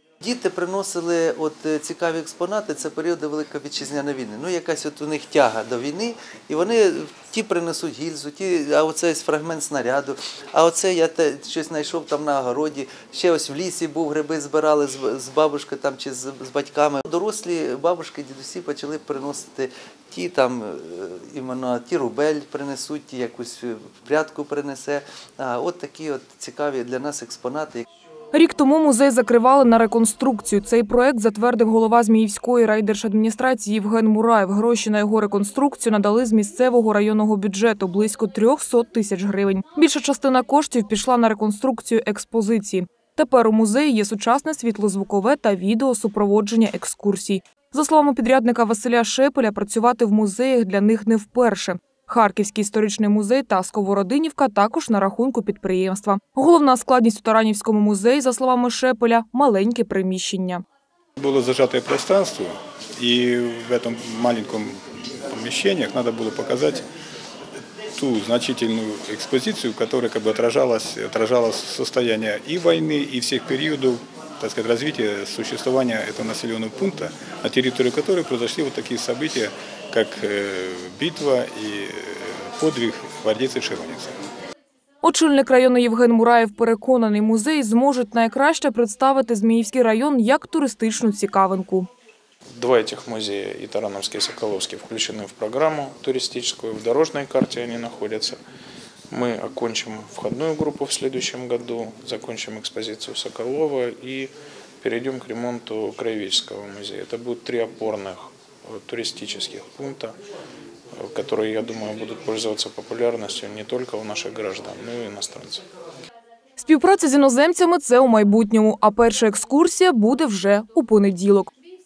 Діти приносили от е, цікаві експонати, це періоди Великої вітчизняної війни. Ну, якась от у них тяга до війни, і вони ті принесуть гільзу, ті, а оце фрагмент снаряду, а оце я те, щось знайшов там на огороді. Ще ось в лісі був, гриби збирали з, бабушкою там чи з, з батьками. Дорослі бабушки, дідусі почали приносити ті там е, іменно ті рубель принесуть, ті якусь е, прядку принесе. А от такі от цікаві для нас експонати. Рік тому музей закривали на реконструкцію. Цей проект затвердив голова Зміївської райдержадміністрації Євген Мураєв. Гроші на його реконструкцію надали з місцевого районного бюджету близько 300 тисяч гривень. Більша частина коштів пішла на реконструкцію експозиції. Тепер у музеї є сучасне світлозвукове та відеосупроводження екскурсій. За словами підрядника Василя Шепеля, працювати в музеях для них не вперше. Харківський історичний музей та Сковородинівка також на рахунку підприємства. Головна складність у Таранівському музеї, за словами Шепеля, маленьке приміщення. Було зажате пространство, і в цьому маленькому поміщенні треба було показати ту значительну експозицію, яка как бы отражалась, отражалась состояние и войны, и всех периодов цього населеного пункту, на території которой пройшли такі такие как э, битва и э, подвиг гвардейців Шевоніця. Очільник району Євген Мураєв переконаний, музей зможуть найкраще представити Зміївський район як туристичну цікавинку. Два этих музеї і Тарановський и Соколовский, включены в програму туристическую. В дорожній карті они находятся. Мы окончим входную группу в следующем году, закончим експозицію Соколова і перейдем к ремонту краеведческого музею. Це будут три опорних туристических пункта, э, которые, я думаю, будут пользоваться популярностью не только у наших граждан, но и иностранцев. Співпраця з іноземцями це у майбутньому, а перша екскурсія буде вже у понеділок.